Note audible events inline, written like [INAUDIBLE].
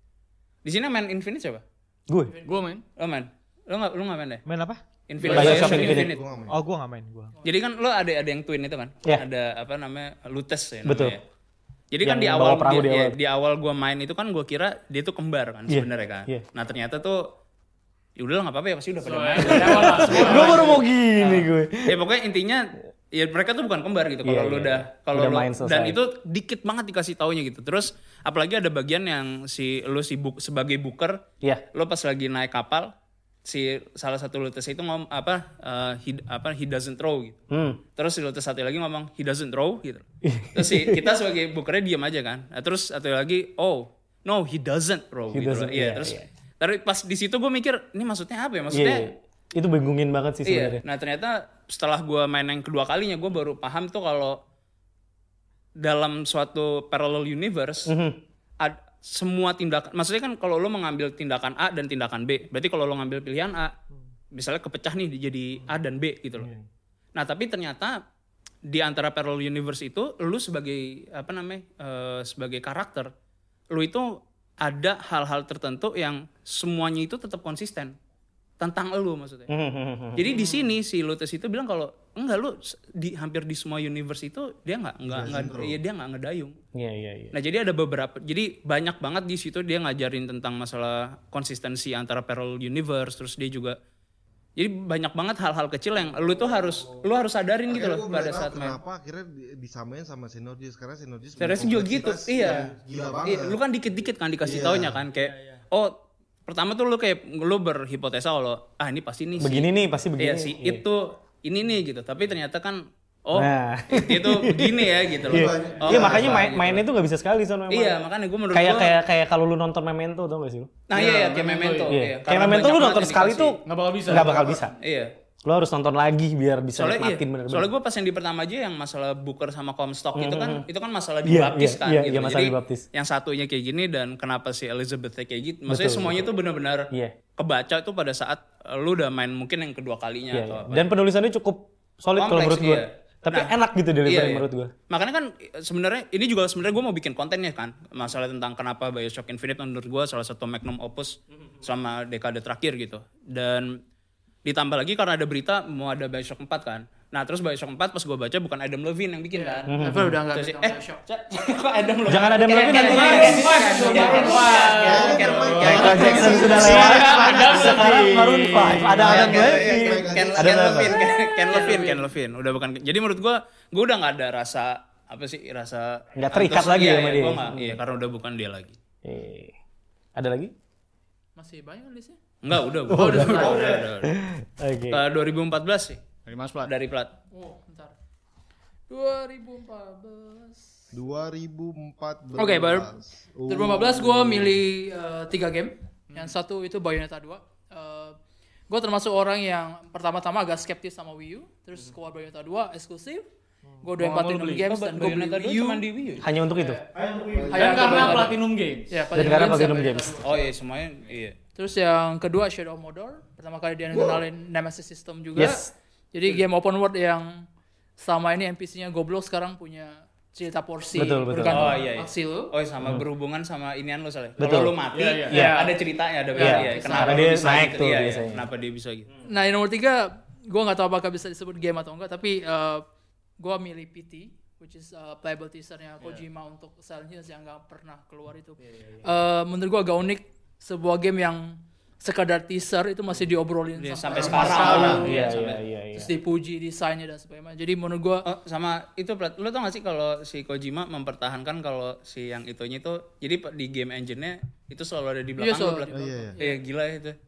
di sini main Infinite siapa? Gue. Gue main. Lo main? Lo nggak lo nggak main deh? Main apa? Infinite. Bioshock Bioshock Infinite. Infinite. Oh, gua gak main gua. Jadi kan lo ada ada yang twin itu kan? Iya. Ada apa namanya? Lutes ya Betul. namanya. Jadi kan Yang di bawa awal di, di ya, awal. di awal gua main itu kan gua kira dia tuh kembar kan Iya, sebenarnya kan. iya. Nah, ternyata tuh ya udah nggak apa-apa ya pasti udah pada main. Gue baru mau gini gue. ya pokoknya intinya ya mereka tuh bukan kembar gitu kalau Iya, lu iya, udah iya. kalau lu main selesai. dan itu dikit banget dikasih taunya gitu. Terus apalagi ada bagian yang si lu si buk, sebagai booker Iya. lo pas lagi naik kapal si salah satu Lotus itu ngom apa eh, he, apa he doesn't throw gitu. Hmm. Terus si Lotus satu lagi ngomong he doesn't throw gitu. [LAUGHS] Terus si kita sebagai bookernya diam aja kan. Nah, terus satu lagi oh no he doesn't throw He gitu. doesn't, Iya, iya, terus iya. Tapi pas di situ gue mikir ini maksudnya apa ya? Iya. Maksudnya Itu bingungin banget sih Iya. sebenarnya. Nah ternyata setelah gue main yang kedua kalinya gue baru paham tuh kalau dalam suatu parallel universe Mhm. ad- semua tindakan, maksudnya kan kalau lo mengambil tindakan A dan tindakan B, berarti kalau lo ngambil pilihan A, misalnya kepecah nih jadi A dan B gitu loh. Nah tapi ternyata di antara parallel universe itu, lo sebagai apa namanya, eh, sebagai karakter, lo itu ada hal-hal tertentu yang semuanya itu tetap konsisten tentang lo maksudnya. Mhm. Jadi di sini si Lotus itu bilang kalau enggak lu di hampir di semua universe itu dia nggak nggak nggak iya, dia nggak ngedayung. Iya iya iya. Nah jadi ada beberapa jadi banyak banget di situ dia ngajarin tentang masalah konsistensi antara parallel universe terus dia juga jadi banyak banget hal-hal kecil yang lu tuh harus lu harus sadarin gitu loh Akhirnya gua pada mulai tahu saat main. kenapa akhirnya di- disamain sama Synergis karena Synergis Sebenarnya juga gitu, iya. gila banget. Iya, lu kan dikit-dikit kan dikasih Iya. taunya kan kayak oh pertama tuh lu kayak lu berhipotesa kalau ah ini pasti nih si- Begini nih pasti begini. Iya sih, Iya. itu ini nih gitu. Tapi ternyata kan oh Nah. itu begini ya gitu loh. Iya, Oh, Iya, makanya main, gitu. mainnya tuh gak bisa sekali memang. Iya, makanya gue menurut kayak gua- kayak kayak kalau lu nonton Memento tau gak sih lu? Nah iya, iya kayak Memento. Iya. Iya. Kayak Memento banyak lu banget nonton sekali tuh Nggak bakal bisa. nggak bakal bisa. Iya. Lu harus nonton lagi biar bisa Soalnya iya, nikmatin bener-bener. soalnya gue pas yang di pertama aja yang masalah Booker sama Comstock itu kan itu kan masalah Iya, dibaptis iya, kan iya, gitu. iya, masalah Jadi dibaptis. yang satunya kayak gini dan kenapa si Elizabeth kayak gitu. Maksudnya Betul, semuanya tuh benar-benar Iya. kebaca tuh pada saat lu udah main mungkin yang kedua kalinya Iya, atau iya. apa. Dan penulisannya cukup solid kalau menurut gue. iya. Tapi Nah, enak gitu delivery Iya, iya. menurut gue. Makanya kan eh, sebenarnya ini juga sebenarnya gue mau bikin kontennya kan masalah tentang kenapa Bioshock Infinite menurut gue salah satu magnum opus selama dekade terakhir gitu. Dan ditambah lagi karena ada berita mau ada Bioshock 4 kan. Nah terus Bioshock 4 pas gue baca bukan Adam Levine yang bikin kan. Level udah nggak Terus, bisa eh, kok Adam Levine? Jangan Adam Levine nanti. Michael Michael Jackson sudah lewat. Sekarang Maroon 5 ada Adam Ken Levine. Ken? Levine, Ken- Levine, Ken Levine. Udah bukan. Jadi menurut gue, gue udah nggak ada rasa apa sih rasa Nggak terikat lagi Iya, sama iya, dia. iya karena udah bukan dia lagi. Eh, Ada lagi? Masih banyak listnya. Enggak, udah, udah, udah, udah, udah, udah. Oke. Ke 2014 sih Dari Mas Plat. dari plat. Oh, bentar. 2014. 2014. Oke, baru Oh. 2015 gue milih eh, tiga game. Yang satu itu Bayonetta 2. gue termasuk orang yang pertama-tama agak skeptis sama Wii U. Terus keluar Bayonetta 2 eksklusif. Gue udah Platinum Games dan gue beli Bayonetta Wii 2 U. cuma di Wii U. ya? Hanya untuk itu. Dan Kayak karena Bayonetta. Platinum Games. Ya, Dan karena Platinum Games. Oh iya semuanya iya. Terus yang kedua Shadow of Mordor. Pertama kali dia kenalin Nemesis System juga. Yes. Jadi game open world yang selama ini NPC-nya goblok sekarang punya cerita porsi Betul, betul. bergantung Oh, iya, iya. aksi lu. Oh sama berhubungan sama inian lo soalnya. Betul. Kalau lu mati, Iya, iya. ya ada ceritanya, ada Iya. iya. Karena lu dia bisa naik gitu. tuh Iya, iya. biasanya. Kenapa dia bisa gitu? Nah yang nomor tiga, gue nggak tahu apakah bisa disebut game atau enggak, tapi uh, gue milih PT, which is uh, playable teasernya Kojima untuk Silent Hills yang nggak pernah keluar itu. Uh, menurut gue agak unik sebuah game yang sekadar teaser itu masih diobrolin Iya, sampai, sampai sekarang. sekarang. Iya, sampai- iya, iya, iya. Terus dipuji desainnya dan sebagainya. Jadi menurut gue Oh, sama itu. Lu tau gak sih kalau si Kojima mempertahankan kalau si yang itunya itu jadi di game engine-nya itu selalu ada di Iya, belakang. Plat. Oh, iya, iya. Iya, gila itu.